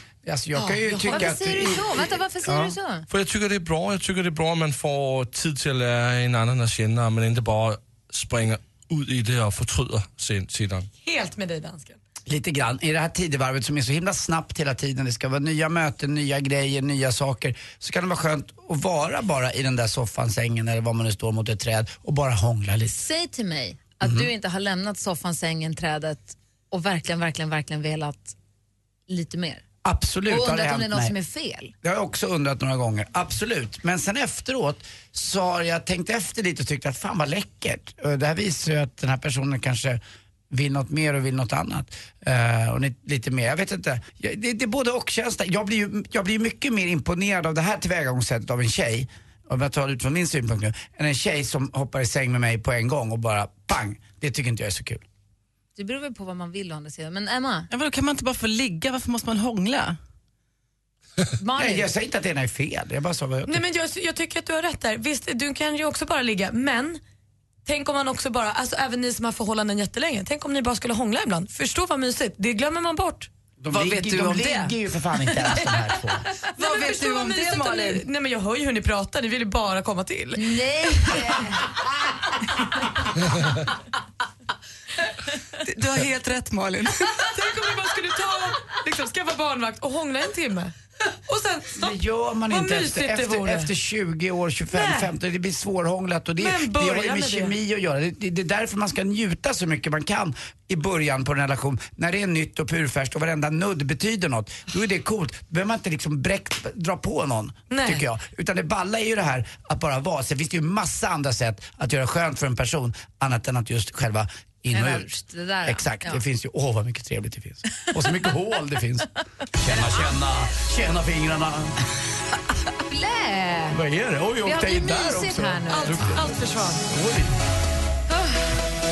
Alltså, jag kan ju tycka varför att... säger du så? Vänta, varför säger du så? För jag tycker det är bra. Jag tycker det är bra att man får tid till att lära en annan att känna, men inte bara springer ut i det och förtryder sen, sedan. Helt med dig dansken. Lite grann. I det här tidevarvet som är så himla snabbt hela tiden, det ska vara nya möten, nya grejer, nya saker. Så kan det vara skönt att vara bara i den där soffan, sängen eller var man nu står mot ett träd och bara hångla lite. Säg till mig att Mhm. du inte har lämnat soffan, sängen, trädet och verkligen, verkligen, verkligen velat lite mer. Absolut och det undrat om det är något mig. som är fel. Det har jag också undrat några gånger, absolut. Men sen efteråt så har jag tänkt efter lite och tyckt att fan vad läckert. Det här visar ju att den här personen kanske vill något mer och vill något annat. Eh, och lite mer, jag vet inte. Jag- Det, det är både och känsla. Jag blir ju jag blir mycket mer imponerad av det här tillvägagångssättet av en tjej, om jag tar det ut från min synpunkt nu, än en tjej som hoppar i säng med mig på en gång och bara pang. Det tycker inte jag är så kul. Det beror väl på vad man vill å andra sidan. Men Emma, Ja, vadå, kan man inte bara få ligga? Varför måste man hångla? Nej, jag säger inte att det ena är fel, jag bara sa vad jag Nej, men jag, jag tycker att du har rätt där. Visst, du kan ju också bara ligga, men tänk om man också bara, alltså även ni som har förhållanden jättelänge, tänk om ni bara skulle hångla ibland. Förstå vad mysigt, det glömmer man bort. De Vad ligger, vet du de om det? ligger ju för fan inte ens de här två. Nej, Vad men vet du om det, Malin? Ni, nej men jag hör ju hur ni pratar, ni vill ju bara komma till. Nej! Du har helt rätt Malin. Tänk om ni bara skulle ta, liksom, skaffa barnvakt och hångla en timme. Och sen stopp. Det gör man Vad inte efter, det efter, efter 20 år, 25, Nej. 15, det blir svårhånglat och det, Men det har ju med, med det. kemi att göra. Det, det, det är därför man ska njuta så mycket man kan i början på en relation. När det är nytt och purfärskt och varenda nudd betyder något, då är det coolt. Då behöver man inte liksom bräckt, dra på någon, Nej. tycker jag. Utan det balla är ju det här att bara vara. Sen finns det ju massa andra sätt att göra skönt för en person, annat än att just själva in och ut. det där, ja. Exakt, Ja. det finns ju, åh vad mycket trevligt det finns. Och så mycket hål det finns. Känna, känna, känna fingrarna. Blä! Vad är det? Oj, jag åkte det in där också. här nu. Allt, allt försvann. Oj.